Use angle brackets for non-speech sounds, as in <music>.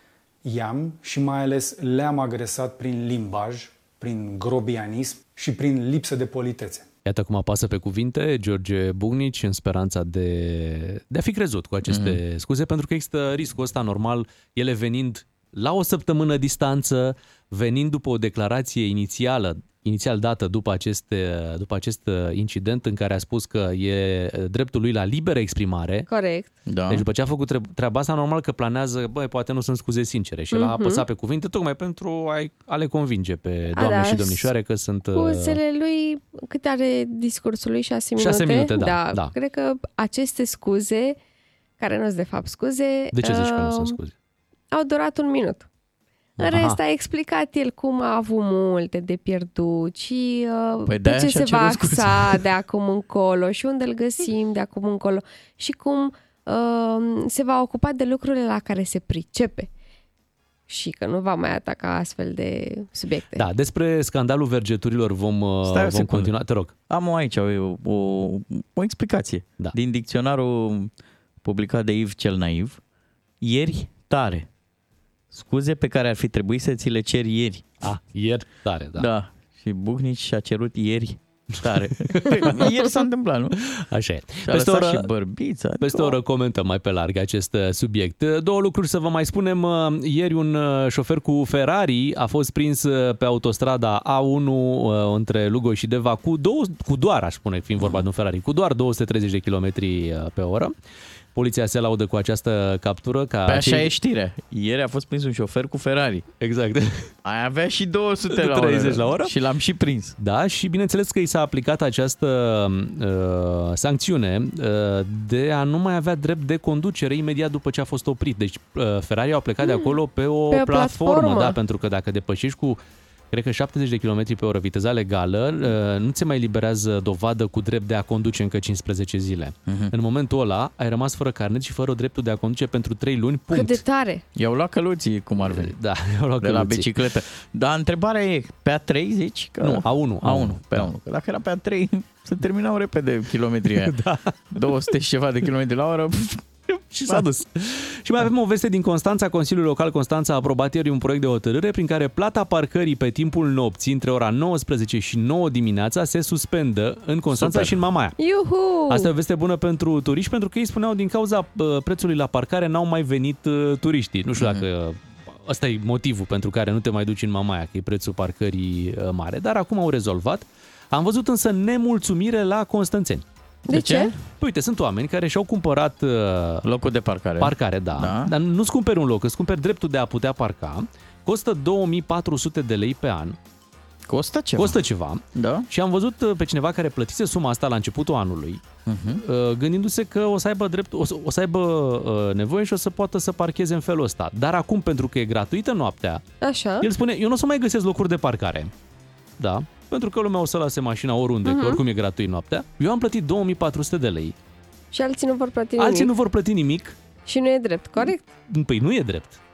i-am și mai ales le-am agresat prin limbaj, prin grobianism și prin lipsă de politețe. Iată cum apasă pe cuvinte George Bugnici în speranța de, de a fi crezut cu aceste Mhm. mm-hmm. scuze, pentru că există riscul ăsta normal, ele venind la o săptămână distanță, venind după o declarație inițială, inițial dată după acest, după acest incident în care a spus că e dreptul lui la liberă exprimare. Corect. Da. Deci după ce a făcut tre- treaba asta, normal că planează, băi, poate nu sunt scuze sincere și l-a apăsat pe cuvinte tocmai pentru a, a le convinge pe Mhm. A, doamne da, și domnișoare că sunt... uh, Scuzele lui, cât are discursul lui? Șase minute? Șase minute, da, da. Cred că aceste scuze, care nu sunt de fapt scuze, De ce zici că nu uh, sunt scuze? au durat un minut. În Aha. rest a explicat el cum a avut multe de pierdut și uh, Păi de-aia pe ce și-a se va cerut scuze. axa de acum încolo și unde îl găsim de acum încolo și cum uh, se va ocupa de lucrurile la care se pricepe și că nu va mai ataca astfel de subiecte. Da, despre scandalul vergeturilor vom, uh, Stai o vom secundă. continua. Te rog. Am o aici o, o, o explicație Da. din dicționarul publicat de Iv cel Naiv. Ieri tare. Scuze pe care ar fi trebuit să ți le ceri ieri. A, iertare, da. Da. da. da. Și Buhnici <laughs> și-a cerut ieri tare. ieri s-a întâmplat, nu? Așa e. Și-a Peste o, lăsat oră, și bărbița. adică- peste o oră comentăm mai pe larg acest uh, subiect. Uh, Două lucruri să vă mai spunem. Uh, Ieri un uh, șofer cu Ferrari a fost prins uh, pe autostrada A1 uh, între Lugo și Deva cu, două, cu doar, aș spune, fiind vorba de un Ferrari, cu doar 230 de km pe oră. Poliția se laudă cu această captură ca Pe așa cei- e știrea. Ieri a fost prins un șofer cu Ferrari. Exact. Ai avea și 200 la oră. 30 la oră? Și l-am și prins. Da, și bineînțeles că i s-a aplicat această uh, sancțiune uh, de a nu mai avea drept de conducere imediat după ce a fost oprit. Deci uh, Ferrari au plecat de acolo pe o, Hmm. Pe o platformă. da, pentru că dacă depășești cu cred că 70 de km pe oră viteza legală, uh, nu ți mai liberează dovadă cu drept de a conduce încă 15 zile. Mhm. În momentul ăla ai rămas fără carnet și fără dreptul de a conduce pentru 3 luni, punct. Cât de tare! I-au luat căluții, cum ar veni. Da, au luat De la căluții. bicicletă. Dar întrebarea e, pe a 30? Că Nu, A1, A1, pe da. A1. Că dacă era pe a 3, se terminau repede <laughs> kilometrii aia. da. 200 și ceva de kilometri la oră. Și s-a dus. Și mai avem o veste din Constanța. Consiliul Local Constanța a aprobat ieri un proiect de hotărâre prin care plata parcării pe timpul nopții între ora 19 și 9 dimineața se suspendă în Constanța Super. și în Mamaia. Iuhu! Asta e o veste bună pentru turiști, pentru că ei spuneau din cauza uh, prețului la parcare n-au mai venit uh, turiștii. Nu Mhm. știu dacă uh, ăsta e motivul pentru care nu te mai duci în Mamaia, că e prețul parcării uh, mare, dar acum au rezolvat. Am văzut însă nemulțumire la Constanțeni. Păi De ce? Uite, sunt oameni care și-au cumpărat uh, Locul de parcare. Parcare, da. da. Da. Dar nu-ți cumperi un loc, îți cumperi dreptul de a putea parca. Costă 2400 de lei pe an. Costă ceva. Costă ceva. Da? Și am văzut uh, pe cineva care plătise suma asta la începutul anului, Mhm. uh-huh. gândindu-se că o să aibă, drept, o să, o să aibă uh, nevoie și o să poată să parcheze în felul ăsta. Dar acum, pentru că e gratuită noaptea, Așa. el spune, eu nu o să mai găsesc locuri de parcare. Da, pentru că lumea o să lase mașina oriunde, Mhm. uh-huh. că oricum e gratuit noaptea. Eu am plătit 2400 de lei. Și alții nu vor plăti nimic. Alții nu vor plăti nimic. Și nu e drept, corect? Păi nu e drept.